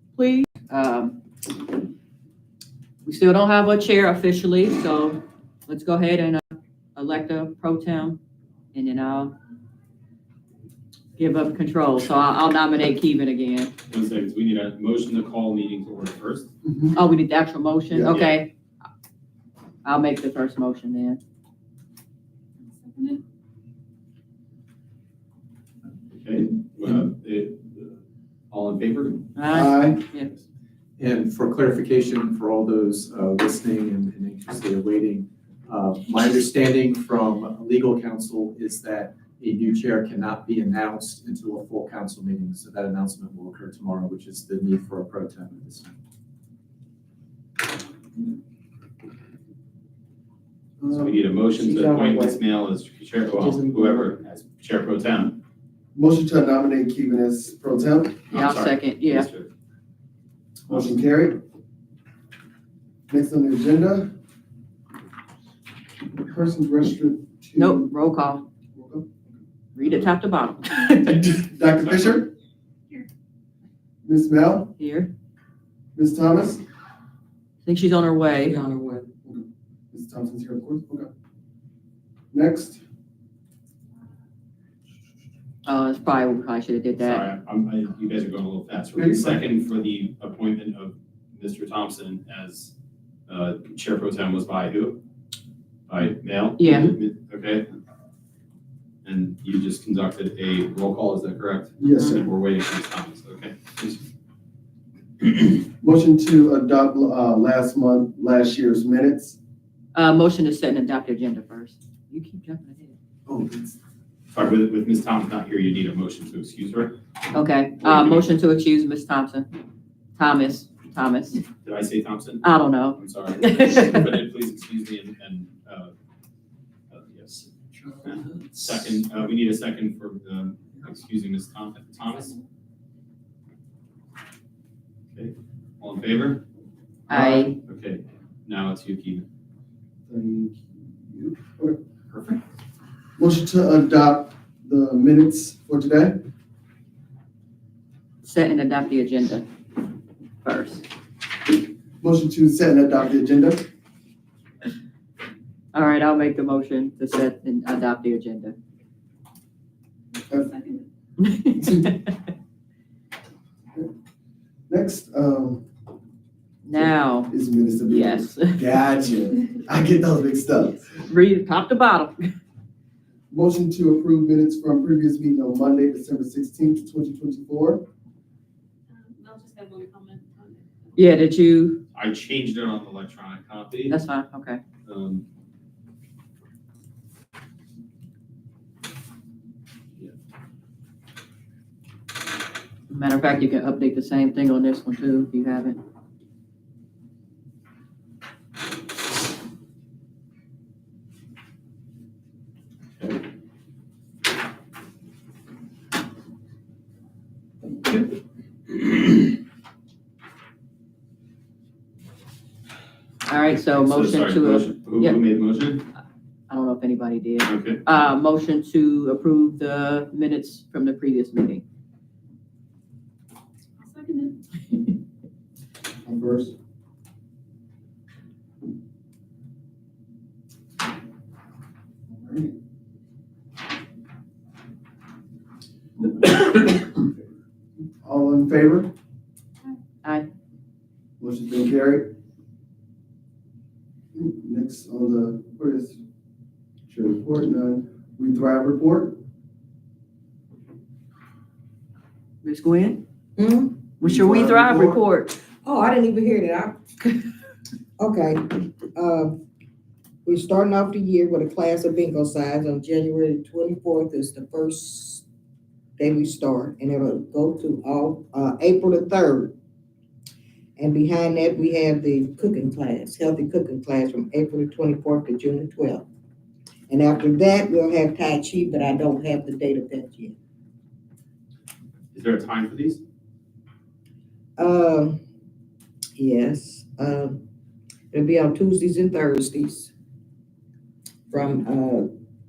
please. Um, We still don't have a chair officially, so let's go ahead and uh, elect a pro tem, and then I'll give up control. So I- I'll nominate Kevin again. One second, we need a motion to call meeting to order first. Oh, we need the actual motion, Yeah. okay. I'll make the first motion then. Okay, uh, it- all in favor? All Uh, right, Yeah. And for clarification, for all those uh, listening and and anxiously awaiting, uh, my understanding from legal counsel is that a new chair cannot be announced until a full council meeting. So that announcement will occur tomorrow, which is the need for a pro tem at this time. So we need a motion She's to on appoint her way. Ms. Mail as chair, well, She's in- whoever, as chair pro tem. Motion to nominate Keven as pro temp, I'm Yeah, I'll sorry, second, yeah. Mr. motion carried. Next on the agenda. Persons registered to. Nope, roll call. Read it top to bottom. Dr. Fisher? Here. Ms. Mel, Here, Ms. Thomas? I think she's on her way. on her way. Ms. Thompson's here, of course, okay. Next, Uh, it's probably, we probably should have did that. Sorry, I'm, I, you guys are going a little fast. No, you're fine. Second for the appointment of Mr. Thompson as, uh, chair pro tem was by who? By Mail? Yeah. Okay. And you just conducted a roll call, is that correct? yes, sir. And we're waiting for Ms. Thomas, okay? Motion to adopt, uh, last month, last year's minutes. Uh, motion to set and adopt the agenda first. You keep jumping ahead. Oh, that's- Sorry, with, with Ms. Thomas not here, you need a motion to excuse her. Okay, uh, motion to accuse Ms. Thompson. Thomas, Thomas, Did I say Thompson? I don't know. I'm sorry. But then please excuse me and, and, uh, uh, yes. Second, uh, we need a second for, um, excusing Ms. Thom- Thomas. Okay, all in favor? I, Okay, now it's you, Keegan. Thank you. Perfect. Motion to adopt the minutes for today. set and adopt the agenda first. Motion to set and adopt the agenda. All right, I'll make the motion to set and adopt the agenda. Next, um, Now, is minutes of. the- yes, Gotcha. I get those mixed up. read it top to bottom. Motion to approve minutes from previous meeting on Monday, December sixteenth, twenty twenty-four. Um, I'll just have one comment on it. Yeah, did you, I changed it on the electronic copy. that's fine, okay. Um, yeah, Matter of fact, you can update the same thing on this one too, if you haven't. All right, so So, motion sorry, to, motion. Who, yeah. who made the motion? I don't know if anybody did. Okay, Uh, motion to approve the minutes from the previous meeting. I'll second I'm first. All in favor? Aye. Motion's been carried. Next on the, where is, chair report, none, we thrive report, Ms. Gwen? Hmm? What's your We Thrive report? Oh, I didn't even hear that. I- Okay, uh, we're starting off the year with a class of bingo signs on January twenty-fourth is the first day we start, and it'll go to all, uh, April the third. And behind that, we have the cooking class, healthy cooking class from April the twenty-fourth to June the twelfth. And after that, we'll have Tai Chi, but I don't have the date of that yet. is there a time for these? Um, yes, um, it'll be on Tuesdays and Thursdays from, uh,